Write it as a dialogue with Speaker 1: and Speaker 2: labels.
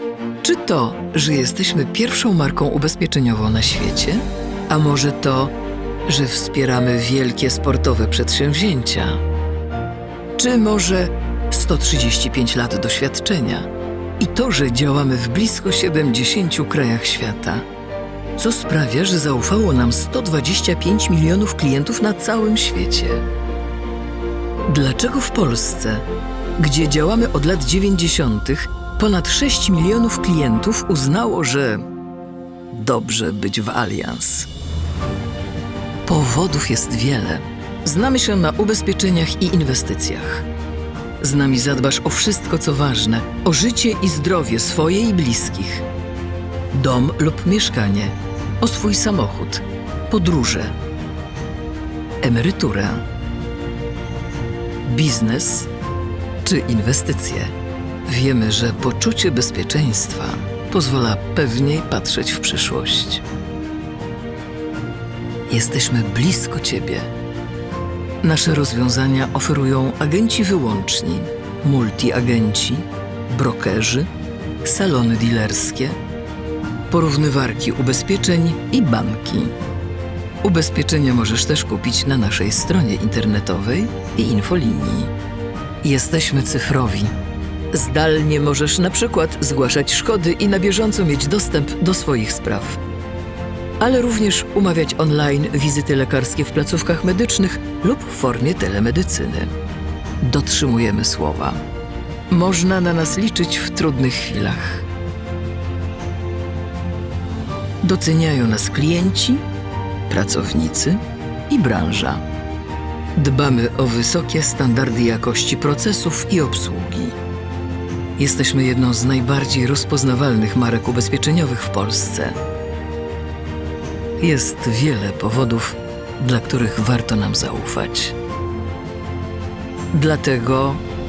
Speaker 1: Czy to, że jesteśmy pierwszą marką ubezpieczeniową na świecie? A może to, że wspieramy wielkie sportowe przedsięwzięcia? Czy może 135 lat doświadczenia i to, że działamy w blisko 70 krajach świata? Co sprawia, że zaufało nam 125 milionów klientów na całym świecie? Dlaczego w Polsce, gdzie działamy od lat 90., ponad 6 milionów klientów uznało, że dobrze być w Allianz? Powodów jest wiele. Znamy się na ubezpieczeniach i inwestycjach. Z nami zadbasz o wszystko, co ważne, o życie i zdrowie swoje i bliskich. Dom lub mieszkanie, o swój samochód, podróże, emeryturę, biznes czy inwestycje. Wiemy, że poczucie bezpieczeństwa pozwala pewniej patrzeć w przyszłość. Jesteśmy blisko Ciebie. Nasze rozwiązania oferują agenci wyłączni, multiagenci, brokerzy, salony dealerskie, porównywarki ubezpieczeń i banki. Ubezpieczenia możesz też kupić na naszej stronie internetowej i infolinii. Jesteśmy cyfrowi. Zdalnie możesz na przykład zgłaszać szkody i na bieżąco mieć dostęp do swoich spraw. Ale również umawiać online wizyty lekarskie w placówkach medycznych lub w formie telemedycyny. Dotrzymujemy słowa. Można na nas liczyć w trudnych chwilach. Doceniają nas klienci, pracownicy i branża. Dbamy o wysokie standardy jakości procesów i obsługi. Jesteśmy jedną z najbardziej rozpoznawalnych marek ubezpieczeniowych w Polsce. Jest wiele powodów, dla których warto nam zaufać. Dlatego